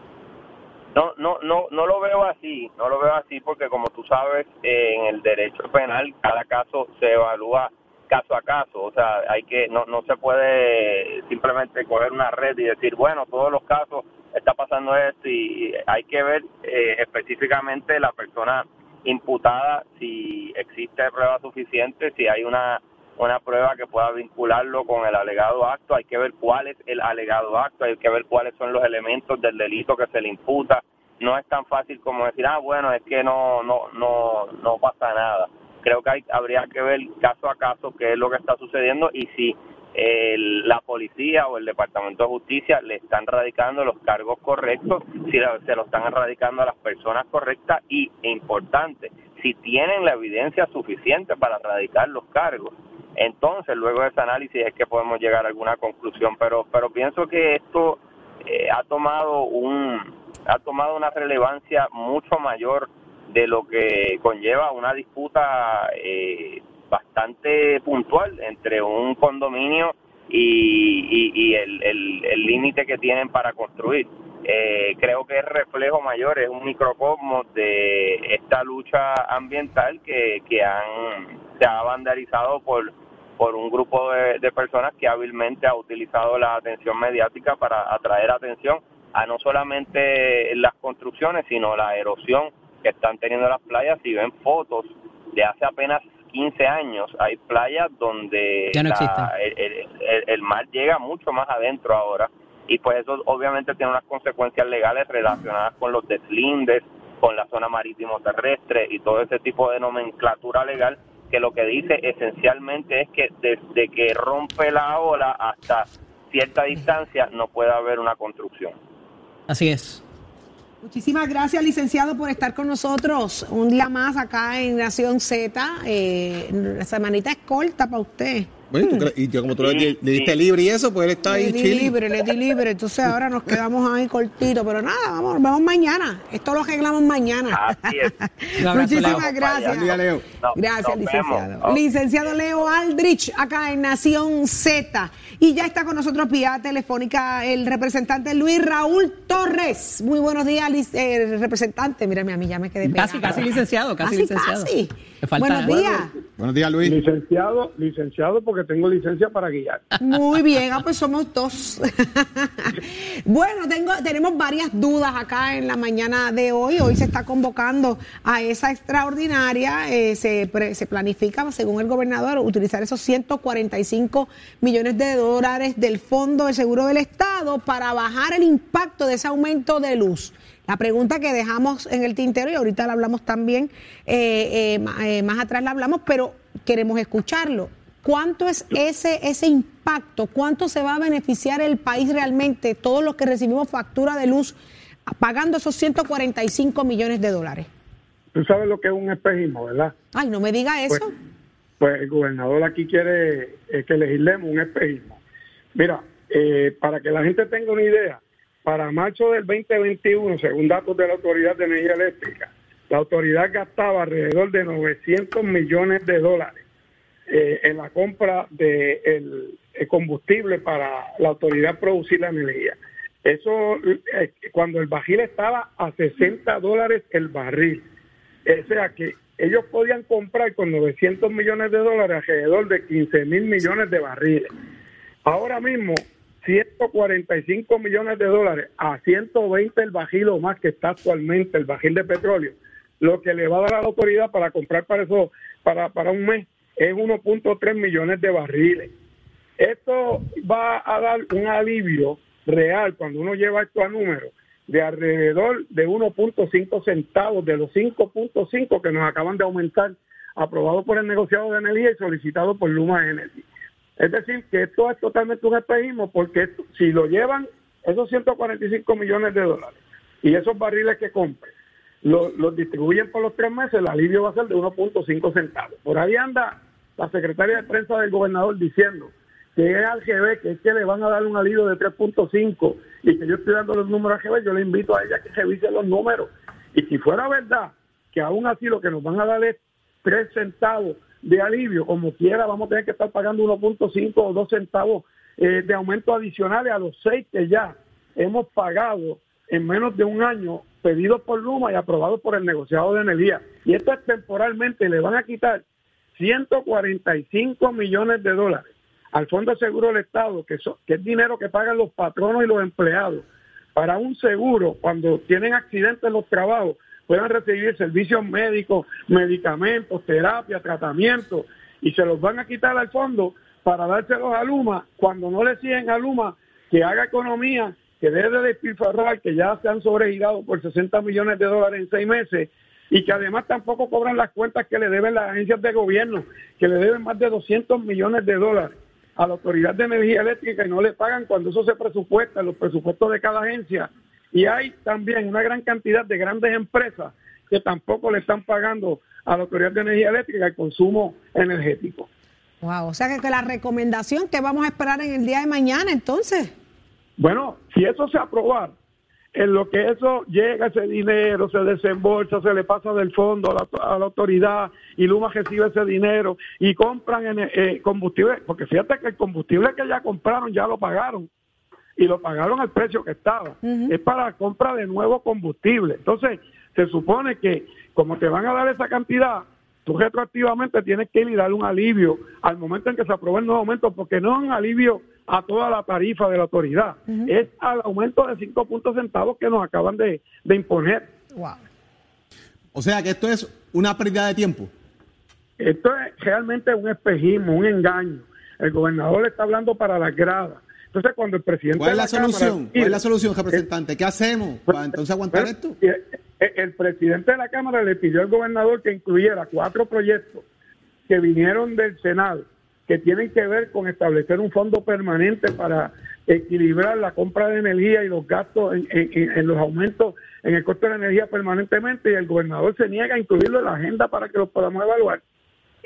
No, no, no, no lo veo así, no lo veo así porque como tú sabes, en el derecho penal cada caso se evalúa caso a caso, o sea, hay que no no se puede simplemente coger una red y decir, bueno, todos los casos está pasando esto y hay que ver eh, específicamente la persona imputada si existe prueba suficiente, si hay una una prueba que pueda vincularlo con el alegado acto, hay que ver cuál es el alegado acto, hay que ver cuáles son los elementos del delito que se le imputa. No es tan fácil como decir, ah, bueno, es que no no no no pasa nada. Creo que hay, habría que ver caso a caso qué es lo que está sucediendo y si la policía o el Departamento de Justicia le están radicando los cargos correctos, si se lo están radicando a las personas correctas y, importante, si tienen la evidencia suficiente para radicar los cargos. Entonces, luego de ese análisis es que podemos llegar a alguna conclusión, pero pero pienso que esto eh, ha tomado un ha tomado una relevancia mucho mayor de lo que conlleva una disputa eh, bastante puntual entre un condominio y, el límite que tienen para construir. Eh, creo que es reflejo mayor, es un microcosmos de esta lucha ambiental que, que han, se ha vandalizado por, por un grupo de, de personas que hábilmente ha utilizado la atención mediática para atraer atención a no solamente las construcciones, sino la erosión que están teniendo las playas. Si ven fotos de hace apenas 15 años, hay playas donde el, mar llega mucho más adentro ahora y pues eso obviamente tiene unas consecuencias legales relacionadas con los deslindes, con la zona marítimo terrestre y todo ese tipo de nomenclatura legal que lo que dice esencialmente es que desde que rompe la ola hasta cierta distancia no puede haber una construcción. Así es. Muchísimas gracias, licenciado, por estar con nosotros un día más acá en Nación Z. Eh, la semanita es corta para usted. Bueno, hmm. y yo como tú le, diste libre y eso, pues él está ahí Le di libre, le di libre. Entonces ahora nos quedamos ahí cortitos. Pero nada, vamos, vamos mañana. Esto lo arreglamos mañana. Muchísimas gracias. Leo. gracias, licenciado. Licenciado Leo Aldrich, acá en Nación Z. Y ya está con nosotros vía telefónica el representante Luis Raúl Torres. Muy buenos días, eh, representante. Mírame, a mí ya me quedé pegada. Casi, casi licenciado, casi, licenciado. Casi. Buenos días. buenos días, Luis. Licenciado, licenciado, porque tengo licencia para guiar. Muy bien, ah, pues somos dos. bueno, tengo, tenemos varias dudas acá en la mañana de hoy. Hoy se está convocando a esa extraordinaria. Eh, se, se planifica, según el gobernador, utilizar esos 145 millones de dólares del Fondo de Seguro del Estado para bajar el impacto de ese aumento de luz. La pregunta que dejamos en el tintero, y ahorita la hablamos también, eh, eh, más atrás la hablamos, pero queremos escucharlo. ¿Cuánto es ese, ese impacto? ¿Cuánto se va a beneficiar el país realmente, todos los que recibimos factura de luz, pagando esos 145 millones de dólares? Tú sabes lo que es un espejismo, ¿verdad? Ay, no me diga pues, eso. Pues, el gobernador aquí quiere que legislemos un espejismo. Mira, para que la gente tenga una idea, para marzo del 2021, según datos de la Autoridad de Energía Eléctrica, la autoridad gastaba alrededor de 900 millones de dólares eh, en la compra de el, combustible para la autoridad producir la energía. Eso eh, cuando el barril estaba a 60 dólares el barril. O sea que ellos podían comprar con 900 millones de dólares alrededor de 15 mil millones de barriles. Ahora mismo 145 millones de dólares a 120 el bajil o más que está actualmente el bajil de petróleo, lo que le va a dar a la autoridad para comprar para eso, para, para un mes, es 1.3 millones de barriles. Esto va a dar un alivio real cuando uno lleva esto a números de alrededor de 1.5 centavos de los 5.5 que nos acaban de aumentar, aprobado por el negociado de energía y solicitado por Luma Energy. Es decir, que esto es totalmente un espejismo porque si lo llevan esos 145 millones de dólares y esos barriles que compren, los distribuyen por los tres meses, el alivio va a ser de 1.5 centavos. Por ahí anda la secretaria de prensa del gobernador diciendo que es al GB, que es que le van a dar un alivio de 3.5 y que yo estoy dando los números a GB, yo le invito a ella que revise los números. Y si fuera verdad que aún así lo que nos van a dar es 3 centavos de alivio, como quiera, vamos a tener que estar pagando 1.5 o 2 centavos eh, de aumento adicionales a los 6 que ya hemos pagado en menos de un año, pedidos por Luma y aprobados por el negociado de energía. Y esto es temporalmente, le van a quitar 145 millones de dólares al Fondo de Seguro del Estado, que, que es dinero que pagan los patronos y los empleados para un seguro cuando tienen accidentes en los trabajos puedan recibir servicios médicos, medicamentos, terapia, tratamiento y se los van a quitar al fondo para dárselos a Luma. Cuando no le siguen a Luma que haga economía, que deje de despilfarrar, que ya se han sobregirado por 60 millones de dólares en seis meses y que además tampoco cobran las cuentas que le deben las agencias de gobierno, que le deben más de 200 millones de dólares a la Autoridad de Energía Eléctrica y no le pagan cuando eso se presupuesta los presupuestos de cada agencia. Y hay también una gran cantidad de grandes empresas que tampoco le están pagando a la Autoridad de Energía Eléctrica el consumo energético. Wow, o sea que, que la recomendación que vamos a esperar en el día de mañana entonces. Bueno, si eso se aprueba, en lo que eso llega ese dinero, se desembolsa, se le pasa del fondo a la, a la autoridad y Luma recibe ese dinero y compran en, eh, combustible, porque fíjate que el combustible que ya compraron ya lo pagaron y lo pagaron al precio que estaba. Es para compra de nuevo combustible. Entonces, se supone que como te van a dar esa cantidad, tú retroactivamente tienes que ir y darle un alivio al momento en que se apruebe el nuevo aumento, porque no es un alivio a toda la tarifa de la autoridad, es al aumento de 5 puntos centavos que nos acaban de, de imponer. O sea que esto es una pérdida de tiempo. Esto es realmente un espejismo, un engaño. El gobernador le está hablando para las gradas. Entonces, cuando el presidente. ¿Cuál es la solución? ¿Cuál es la solución, representante? ¿Qué hacemos para entonces aguantar Bueno, esto? y El, el presidente de la Cámara le pidió al gobernador que incluyera cuatro proyectos que vinieron del Senado, que tienen que ver con establecer un fondo permanente para equilibrar la compra de energía y los gastos en, en- en- en los aumentos en el costo de la energía permanentemente, y el gobernador se niega a incluirlo en la agenda para que lo podamos evaluar.